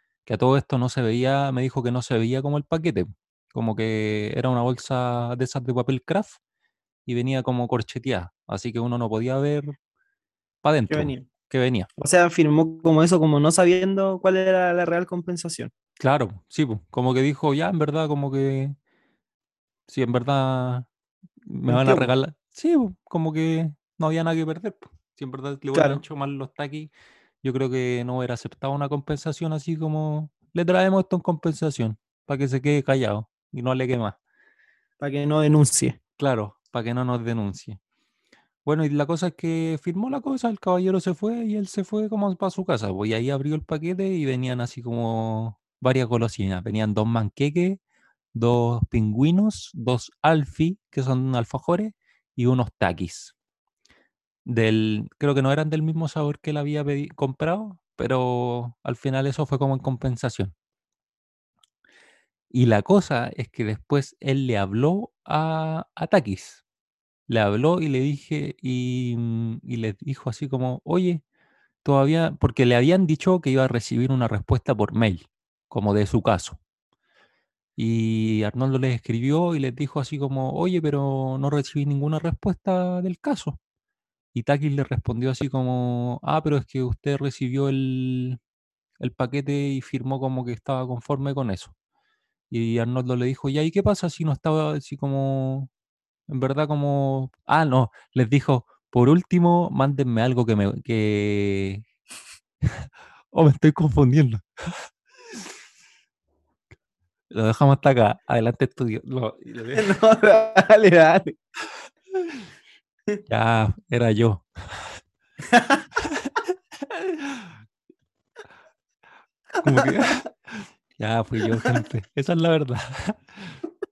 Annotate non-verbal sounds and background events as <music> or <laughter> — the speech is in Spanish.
Que a todo esto no se veía, me dijo que no se veía como el paquete, como que era una bolsa de esas de papel craft y venía como corcheteada, así que uno no podía ver para que adentro venía. que venía. O sea, firmó como eso, como no sabiendo cuál era la real compensación. Claro, sí, po, como que dijo, ya, en verdad, como que, si en verdad me van a Mintió, po. regalar, sí, po, como que no había nada que perder, po. Si en verdad le hubieran Claro. hecho mal los taquis, yo creo que no hubiera aceptado una compensación así como, le traemos esto en compensación, para que se quede callado y no le quema. Para que <laughs> no denuncie. Claro, para que no nos denuncie. Bueno, y la cosa es que firmó la cosa, el caballero se fue y él se fue como para su casa. Pues, y ahí abrió el paquete y venían así como varias golosinas. Venían dos manqueques, dos pingüinos, dos alfi, que son alfajores, y unos taquis. Del, creo que no eran del mismo sabor que él había pedi- comprado, pero al final eso fue como en compensación. Y la cosa es que después él le habló a, a Takis. Le habló y le dije, y, mm, y le dijo así como, oye, todavía, porque le habían dicho que iba a recibir una respuesta por mail, como de su caso. Y Arnoldo les escribió y les dijo así como, oye, pero no recibí ninguna respuesta del caso. Y Takis le respondió así como, ah, pero es que usted recibió el, el paquete y firmó como que estaba conforme con eso. Y Arnoldo le dijo, ya, ¿y qué pasa si no estaba así como, en verdad como, ah, no, les dijo, por último, mándenme algo que me, que... <laughs> oh, me estoy confundiendo. <laughs> Lo dejamos hasta acá, adelante estudio. Lo- y lo dejo. No, dale, dale. Ya, era yo. Como que- <laughs> ya, fui yo, gente. Esa es la verdad.